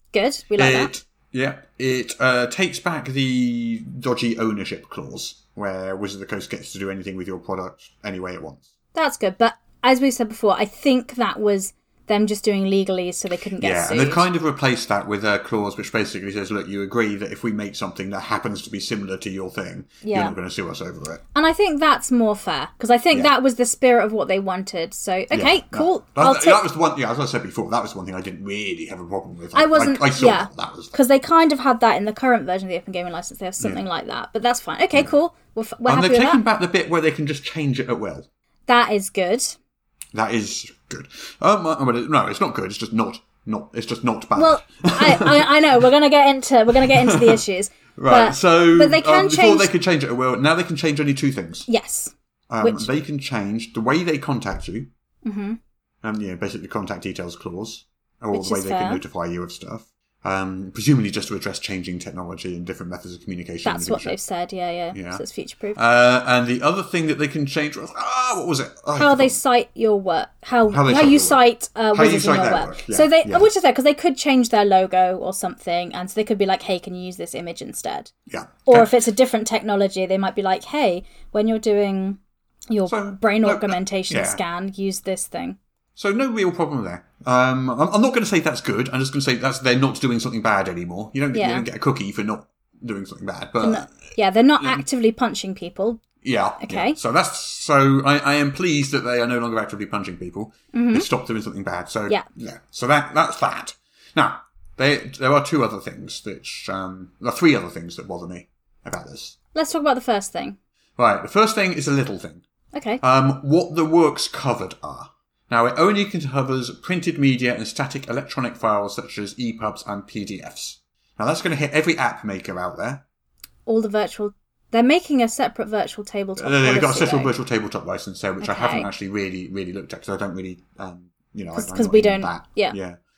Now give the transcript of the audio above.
Good, we it like that. Yeah, it uh, takes back the dodgy ownership clause, where Wizard of the Coast gets to do anything with your product any way it wants. That's good. But as we said before, I think that was them just doing legalese so they couldn't get yeah, sued. and they've kind of replaced that with a clause which basically says, look, you agree that if we make something that happens to be similar to your thing, you're Yeah. not going to sue us over it. And I think that's more fair because I think Yeah. that was the spirit of what they wanted. So okay, Yeah, cool. That, I'll that- take- that was the one, yeah, as I said before, that was one thing I didn't really have a problem with. I wasn't. I, saw yeah, that. that was because they kind of had that in the current version of the Open Gaming License. They have something like that, but that's fine. Okay, cool. We're, f- we're and happy they've with taken that. back the bit where they can just change it at will. that is good. That is good. Um, I- I mean, no, it's not good. It's just not, not. It's just not bad. Well, I, I, I know we're gonna get into we're gonna get into the issues. right. but, so, but they can um, before change. they could change it at will. Now they can change only two things. yes, Um, Which- They can change the way they contact you. Mm-hmm. Um, you know, basically the contact details clause, or Which the way is they fair. can notify you of stuff. Um, presumably just to address changing technology and different methods of communication. in that's the what future. they've said. Yeah, yeah. Yeah. So it's future proof. Uh, and the other thing that they can change was ah, what was it? Oh, I how they forgot. cite your work, how How how, they cite your you work. cite uh, How you wizards cite in your their work. work, yeah, So they, yeah. which is fair, because they could change their logo or something, and so they could be like, "Hey, can you use this image instead?" yeah. Or Okay. if it's a different technology, they might be like, "Hey, when you're doing your So, brain no, augmentation yeah. scan, use this thing." So no real problem there. Um, I'm, I'm not going to say that's good. I'm just going to say that's they're not doing something bad anymore. You don't, you Yeah. don't get a cookie for not doing something bad. But Yeah, they're not actively punching people. yeah, Okay. yeah. So that's so I, I am pleased that they are no longer actively punching people. They stopped doing something bad. So Mm-hmm. Yeah. So that that's that. Now they, there are two other things that um, there are three other things that bother me about this. Let's talk about the first thing. Right. The first thing is a little thing. Okay. Um, what the works covered are. Now, it only covers printed media and static electronic files such as E EPUBs and PDFs. Now, that's going to hit every app maker out there. All the virtual. They're making a separate virtual tabletop. They've got a policy, special though. virtual tabletop license there, which I Okay. haven't actually really, really looked at because I don't really, um, you know, I- 'Cause- I'm 'cause not we into don't- That. yeah. Yeah.